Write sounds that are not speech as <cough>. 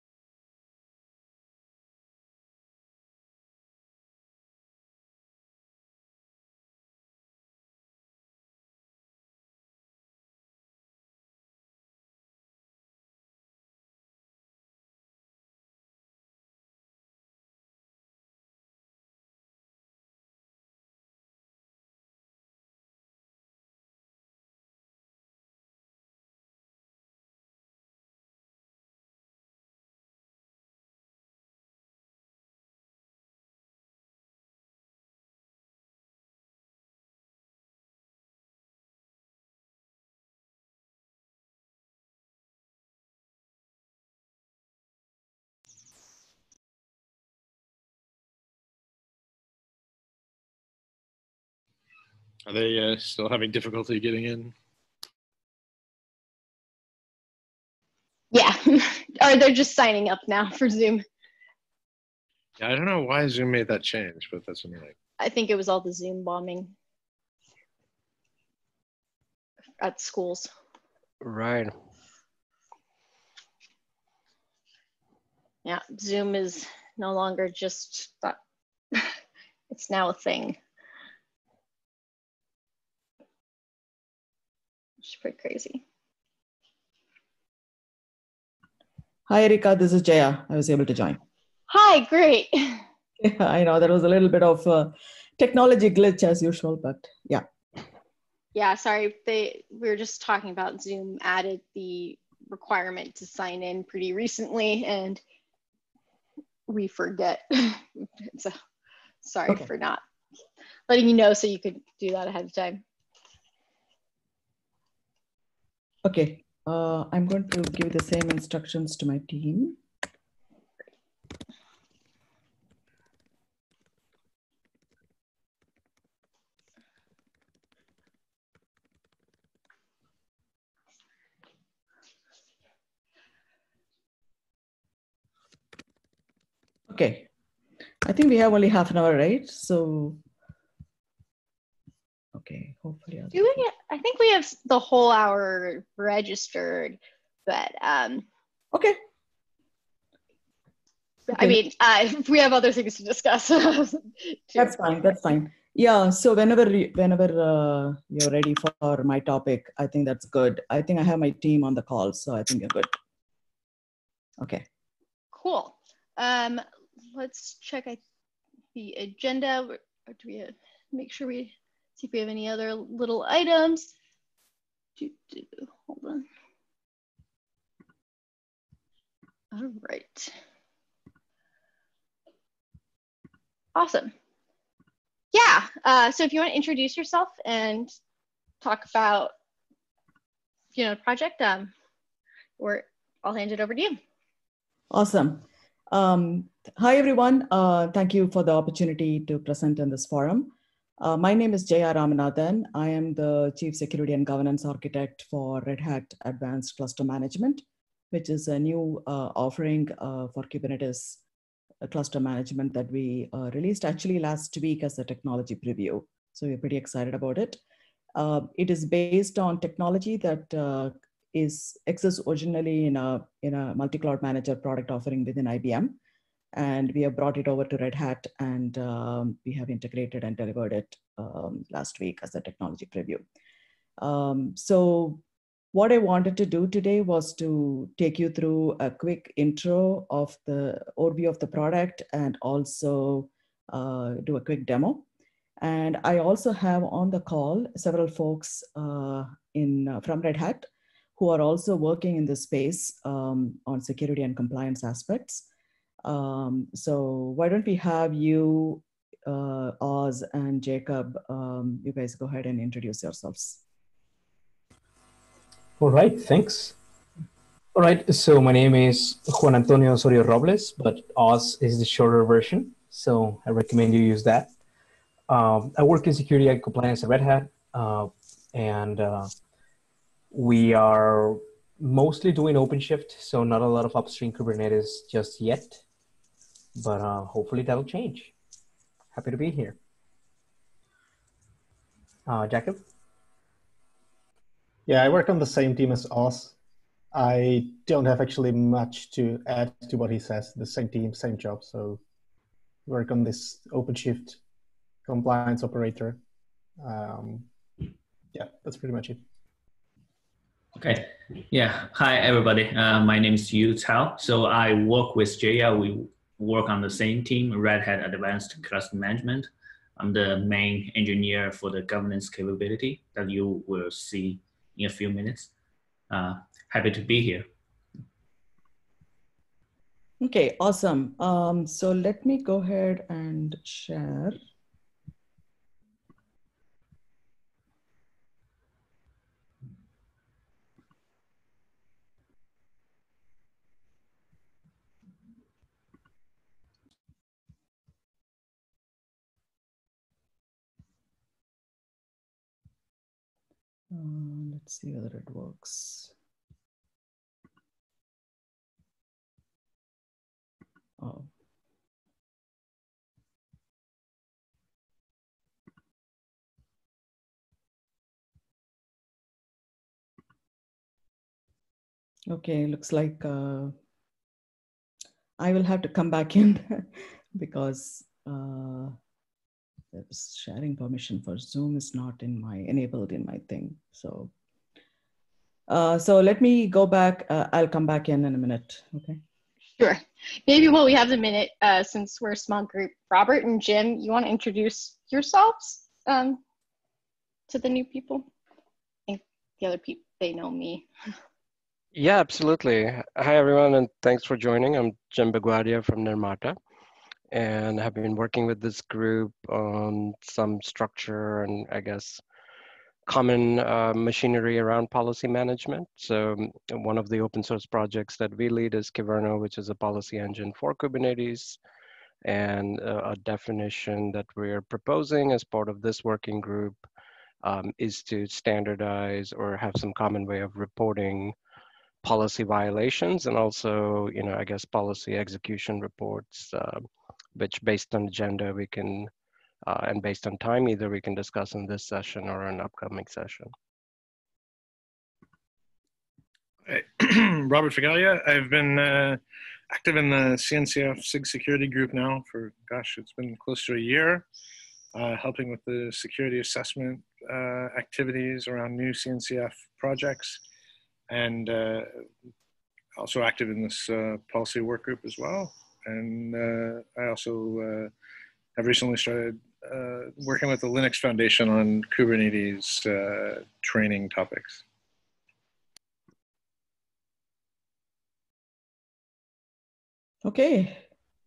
Are they uh, still having difficulty getting in? Yeah. <laughs> or they're just signing up now for Zoom. Yeah, I don't know why Zoom made that change, but that's annoying. I think it was all the Zoom bombing at schools. Right. Yeah, Zoom is no longer just that. <laughs> it's now a thing. It's pretty crazy. Hi, Erika. This is Jaya. I was able to join. Hi, great. Yeah, <laughs> <laughs> I know there was a little bit of a technology glitch as usual, but yeah. Yeah, sorry. They we were just talking about Zoom added the requirement to sign in pretty recently, and we forget. <laughs> so sorry Okay. for not letting you know so you could do that ahead of time. Okay, uh, I'm going to give the same instructions to my team. Okay, I think we have only half an hour, right? So okay, hopefully. I'll- Do we? I think we have the whole hour registered, but um, Okay, I mean, uh, <laughs> we have other things to discuss. <laughs> that's fine. That's fine. Yeah. So whenever whenever uh, you're ready for my topic, I think that's good. I think I have my team on the call, so I think you're good. Okay. Cool. Um, let's check the agenda. Or do we uh, make sure we see if we have any other little items? Hold on. All right. Awesome. Yeah. Uh, so if you want to introduce yourself and talk about, you know, project, um, or I'll hand it over to you. Awesome. Um, hi, everyone. Uh, thank you for the opportunity to present in this forum. Uh, my name is Jaya Ramanathan. I am the Chief Security and Governance Architect for Red Hat Advanced Cluster Management, which is a new uh, offering uh, for Kubernetes uh, cluster management that we uh, released actually last week as a technology preview. So we're pretty excited about it. Uh, it is based on technology that is exists originally in a in a multi-cloud manager product offering within IBM, and we have brought it over to Red Hat, and um, we have integrated and delivered it um, last week as a technology preview. Um, so, what I wanted to do today was to take you through a quick intro of the overview of the product, and also uh, do a quick demo. And I also have on the call several folks uh, in uh, from Red Hat who are also working in this space um, on security and compliance aspects. Um, so why don't we have you, uh, Oz and Jacob, um, you guys go ahead and introduce yourselves. All right, thanks. All right, so my name is Juan Antonio Osorio Robles, but Oz is the shorter version, so I recommend you use that. Um, I work in security and compliance at Red Hat, uh, and uh, we are mostly doing OpenShift, so not a lot of upstream Kubernetes just yet, but uh, hopefully that'll change. Happy to be here. Uh, Jacob? Yeah, I work on the same team as Oz. I don't have actually much to add to what he says. The same team, same job. So work on this OpenShift compliance operator. Um, yeah, that's pretty much it. Okay. Yeah. Hi, everybody. Uh, my name is Yu Tao. So I work with Jaya. We work on the same team, Red Hat Advanced Cluster Management. I'm the main engineer for the governance capability that you will see in a few minutes. Uh, happy to be here. Okay, awesome. Um, so let me go ahead and share. Uh, let's see whether it works. Oh. Okay, looks like uh, I will have to come back in <laughs> because uh, sharing permission for Zoom is not in my enabled in my thing. So, uh, so let me go back. Uh, I'll come back in in a minute. Okay. Sure. Maybe while we have the minute, uh, since we're a small group, Robert and Jim, you want to introduce yourselves um, to the new people? I think the other people, they know me. Yeah, absolutely. Hi, everyone, and thanks for joining. I'm Jim Bugwadia from Nirmata, and have been working with this group on some structure and I guess common uh, machinery around policy management. So um, one of the open source projects that we lead is Kyverno, which is a policy engine for Kubernetes. And uh, a definition that we're proposing as part of this working group um, is to standardize or have some common way of reporting policy violations and also, you know, I guess policy execution reports, uh, which based on agenda we can, uh, and based on time, either we can discuss in this session or an upcoming session. <clears throat> Robert Ficcaglia. I've been uh, active in the CNCF SIG security group now for, gosh, it's been close to a year, uh, helping with the security assessment uh, activities around new CNCF projects, and uh, also active in this uh, policy work group as well. And uh, I also have recently started working with the Linux Foundation on Kubernetes training topics. Okay.